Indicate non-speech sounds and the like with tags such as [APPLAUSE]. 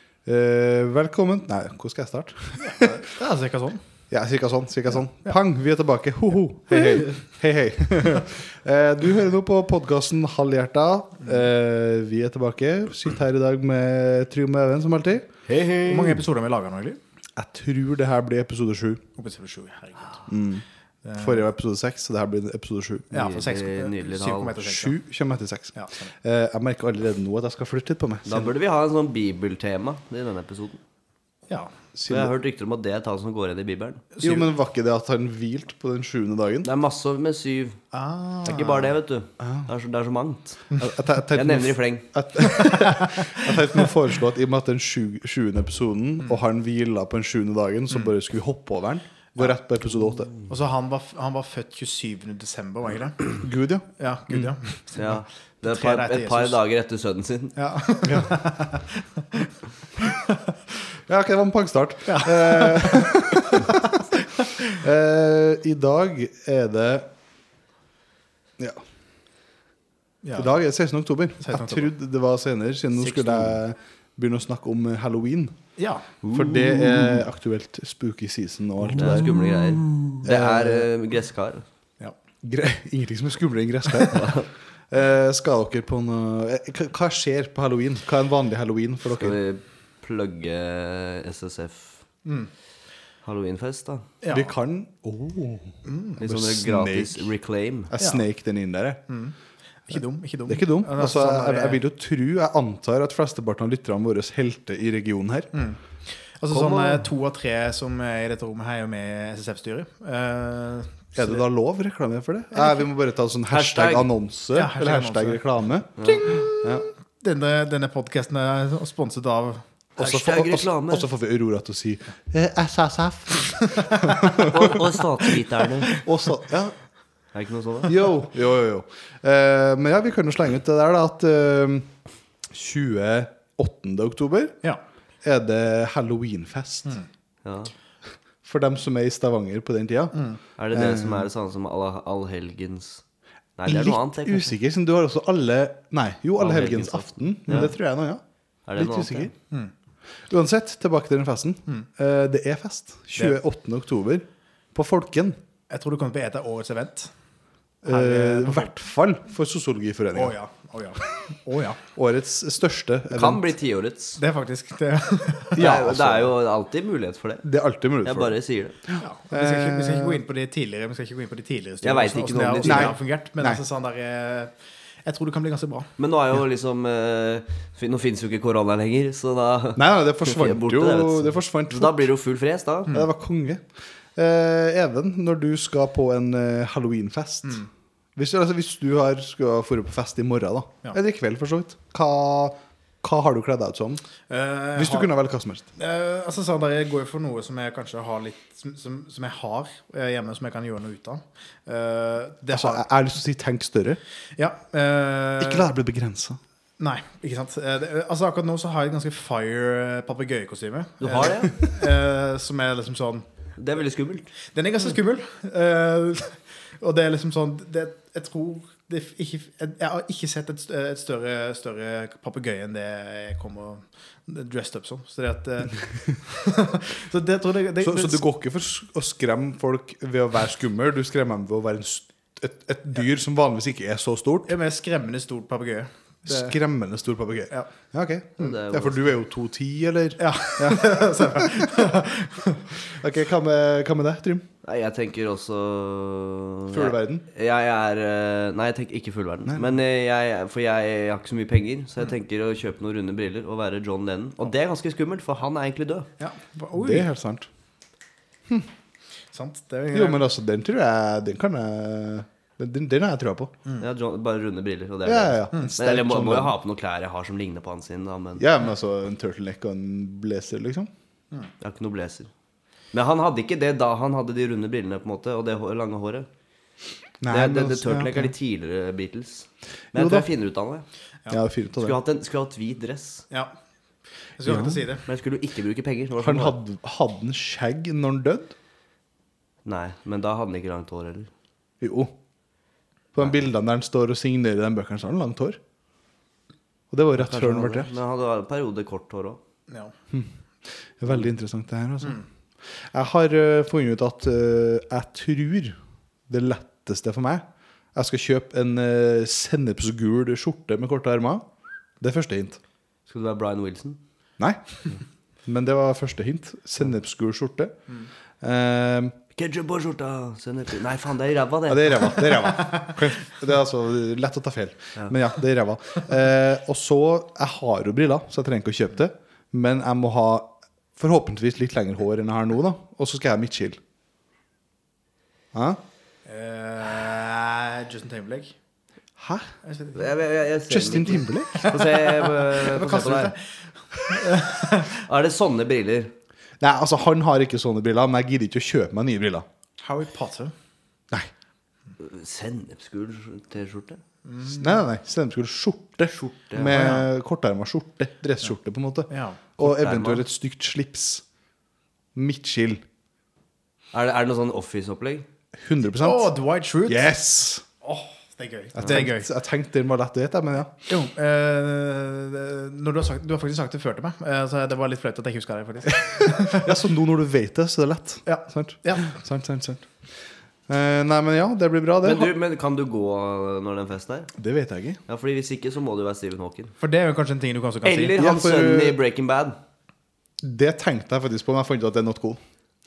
Eh, velkommen Nei, hvor skal jeg starte? Det er cirka sånn. Ja, cirka sånn. cirka sånn. Pang, vi er tilbake. Ho-ho. Hei, hei. [LAUGHS] hei, hei. [LAUGHS] Eh, du hører nå på podkasten Halvhjerta. Eh, vi er tilbake. Sitter her i dag med Trym og Even, som alltid. Hei, hei. Hvor mange episoder har vi laga nå, egentlig? Jeg tror det her blir episode sju. Oppe til sju, Ah, herregud. Eh, Forrige var episode seks, så det her blir episode sju. ja, for seks, Nydelig- nydelig syv tall. kommer etter seks, ja. Sju kommer etter seks. Ja, stemmer. Eh, jeg merker allerede nå at jeg skal flytte litt på meg. Da burde vi ha en sånn bibeltema i denne episoden. ja. For jeg Siden, har hørt rykter om at det er tall som går igjen i Bibelen. jo, men Var ikke det at han hvilte på den sjuende dagen? Det er masse med syv. Ah, Det er ikke bare det, vet du. Det er så, Ah. [LAUGHS] det er så mangt. Jeg, jeg, jeg, tenkte Jeg nå- nevner i fleng. Jeg tenkte å foreslå [LAUGHS] at i og med at den sju- sjuende episoden, og han hvila på den sjuende dagen, så bare skulle vi hoppe over den. Gå rett på episode åtte. Og så han var, f- han var født 27. desember, var ikke det? Gud, ja. Ja, gud, ja. Mm. Ja. Det er Mm. et Tre deg par, til et par Jesus. dager etter sønnen sin. ja. Ja, ok, det var en pangstart. [LAUGHS] Eh, eh, I dag er det Ja. [LAUGHS] ja. I dag er det 16. oktober. 16. Jeg trodde det var senere, siden nå skulle jeg begynne å snakke om halloween. ja. For det er aktuelt spooky season og alt Det det er der. skumle greier. Det er eh, gresskar. ja. Gre [LAUGHS] Ingenting som er skumlere enn [LAUGHS] gresskar. Eh, skal dere på noe eh, hva- Hva skjer på halloween? Hva er en vanlig halloween for Skal dere? vi plugge SSF halloweenfest, da? Mm. ja. Vi kan oh. Litt sånn Snake. gratis reclaim. Jeg Ja. snek den inn der, jeg. Ikke dum. ikke dum. Det er ikke dumt. Mm. Ja, det er Altså, sånn jeg, jeg der- vil jo tro Jeg antar at flesteparten av lytterne våre helter i regionen her. Altså Kom sånn og- eh, To av tre som er i dette rommet, her er jo med i SSF-styret. Eh, Er det da lov å reklamere for det? Nei, vi må bare ta sånn hashtag Hashtag. annonse Ja, hashtag eller hashtag annonse. reklame. Ja. denne denne podkasten er sponset av Og så får- Hashtag og- og- reklame. og så får vi Aurora til å si eh, SSF. Og, [LAUGHS] og statsviterne. Er Og så, ja, det ikke noe sånt? [LAUGHS] da? [LAUGHS] Jo, jo, jo, jo. Eh, men ja, vi kan jo slenge ut det der, da, at eh, 28. oktober Ja. er det halloweenfest. Mm. Ja. For dem som er i Stavanger på den tida. Er det det som er det samme som alla- allhelgens Nei, det er Eh, Litt noe annet. det, kanskje. usikker, siden du har også alle Nei, jo, alle helgens aften. Men Ja. det tror jeg nå, ja. Er det Litt noe annet, usikker. Mm. Uansett, tilbake til den festen. Eh, det er fest. 28. oktober på Folken. Jeg tror du kommer til å bli et av årets event. Eh, I hvert fall for Å Sosiologiforeningen. ja. Å ja. Å ja. Årets største Det event. kan bli tiårets. [LAUGHS] Det er faktisk det. Det Ja, er, jo- det altså. er jo alltid mulighet for det. Det er alltid mulig Jeg for det. bare sier det. Ja, vi, skal ikke, vi skal ikke gå inn på de tidligere Vi skal ikke gå inn på de tidligere Jeg vet ikke hvordan- noe om hvordan de det tidligere. har fungert. Men Nei. altså sånn der eh, Jeg tror det kan bli ganske bra. Men nå er jo liksom eh, fin- Nå fins jo ikke korona lenger, så da Nei, nei, det Sofie er forsvant borte, jo. det, vet du. Det forsvant så fort. Da blir det jo full fres, da. Ja, det var konge. Eh, Even, når du skal på en eh, halloweenfest Mm. hvis, altså, hvis du har skulle ha vært på fest i morgen, da, Ja. eller i kveld for så vidt, hva, hva har du kledd deg ut som? Eh, Hvis du har- kunne velge hva som helst. eh, altså sånn der, Jeg går jo for noe som jeg kanskje har litt Som, som, som jeg har eh, hjemme, som jeg kan gjøre noe ut av. Eh, det Altså, har jeg jeg har lyst til å si tenk større. Ja. eh, Ikke la deg bli begrensa. Nei, ikke sant. Eh, det, altså Akkurat nå så har jeg et ganske fire papegøyekostyme. Du har det? Eh, eh, som er liksom sånn Det er veldig skummelt. Den er ganske skummel. Eh, og det er liksom sånn det, Jeg tror det f- ikke, jeg, jeg har ikke sett et, st- et større, større papegøye enn det jeg kommer dressed up som. Så det at eh, [LAUGHS] Så det tror jeg det, Så, så du går ikke for sk- å skremme folk ved å være skummel, du skremmer dem ved å være en, st- et, et dyr som vanligvis ikke er så stort. er mer skremmende stort papegøye. Det- Skremmende stor papegøye. Ja. Ja, ok. Det er jo- Ja, for du er jo 2,10, eller? Ja. [LAUGHS] Ok, Hva med, hva med deg, Trym? Nei, jeg tenker også Fugleverden? Jeg, jeg er eh, Nei, jeg tenker ikke fugleverden. Men eh, jeg, for jeg, jeg har ikke så mye penger, så jeg tenker å kjøpe noen runde briller og være John Lennon. Og det er ganske skummelt, for han er egentlig død. ja. Oi, Det er helt sant. sant. Det er, Jo, men altså, den tror jeg Den kan jeg Den, den- den har jeg trua på. Ja, John, bare runde briller, og det Ja, er ja, det. ja. En Men, sterk eller jeg må, John må jo Lennon. ha på noen klær jeg har som ligner på han sin, da, men Ja, men altså en turtleneck og en blazer, liksom. jeg har ikke noe blazer. Men han hadde ikke det da han hadde de runde brillene, på en måte, og det hå- lange håret. det, det, det turtleneck er litt tidligere Beatles. Men altså, Jo jeg tror da. jeg finner ut av det. Ja, fint av Skulle det. hatt, en, skulle hatt hvit dress. ja. Jeg skulle akkurat si det. Men jeg skulle jo ikke bruke penger. Det var Han sånn- hadde, hadde han skjegg når han døde? Nei, men da hadde han ikke langt hår heller. Jo. På de bildene der han står og signerer den bøkene, så har han langt hår. Og det var jo rett Kanskje før den ble han hadde- drept. Men han hadde en periode kort hår òg. Ja. Det er Veldig interessant, det her. Altså. Jeg har eh, funnet ut at eh, jeg tror det letteste for meg Jeg skal kjøpe en eh, sennepsgul skjorte med korte ermer. Det er første hint. Skulle det være Brian Wilson? Nei. Men det var første hint. Sennepsgul skjorte. Eh, Ketchup på skjorta! Sennep i- Nei, faen, det er i ræva, ja, det det. er ræva. Det er ræva. Det er altså lett å ta feil. Men ja, det er ræva. Eh, og så Jeg har jo briller, så jeg trenger ikke å kjøpe det. Men jeg må ha forhåpentligvis litt lengre hår enn jeg har nå, da. Og så skal jeg ha midtskill. Hæ? Eh, Justin Timberlake. Hæ? Jeg vet ikke. Jeg, jeg, jeg, jeg ser Justin den ikke. Timberlake? Få se, [LAUGHS] eh, få se kaster på det her. Er det sånne briller? Nei, altså Han har ikke sånne briller, men jeg gidder ikke å kjøpe meg nye briller. Harry Potter. Nei, Sennepsgul T-skjorte? nei, nei, nei. Stemmeskolen skjorte. Skjorte, Med korterma skjorte. Dressskjorte, på en måte. Ja. Og Korterma. eventuelt et stygt slips. Midtskill. Er det, er det noe sånn office-opplegg? Å, 100 Dwight Schrute. Yes! Åh, det er gøy. Det er gøy. Jeg tenkte den var lett å gjette, men ja. Jo, eh, når du, har sagt, du har faktisk sagt det før til meg, eh, så det var litt flaut at jeg ikke huska det. [LAUGHS] faktisk ja. Så nå når du vet det, så er det lett. Ja. Sant? Ja. Sant, sant, sant. Eh, nei, men ja, det blir bra, det. Men, du, men kan du gå eh, når den festen er? Det vet jeg ikke. Ja, fordi Hvis ikke, så må det jo være Stephen Hawking. For det er jo kanskje en ting du kanskje kan Eller si. Ja, han for- sønnen i Breaking Bad. Det tenkte jeg faktisk på, men jeg fant ut at det er not cool.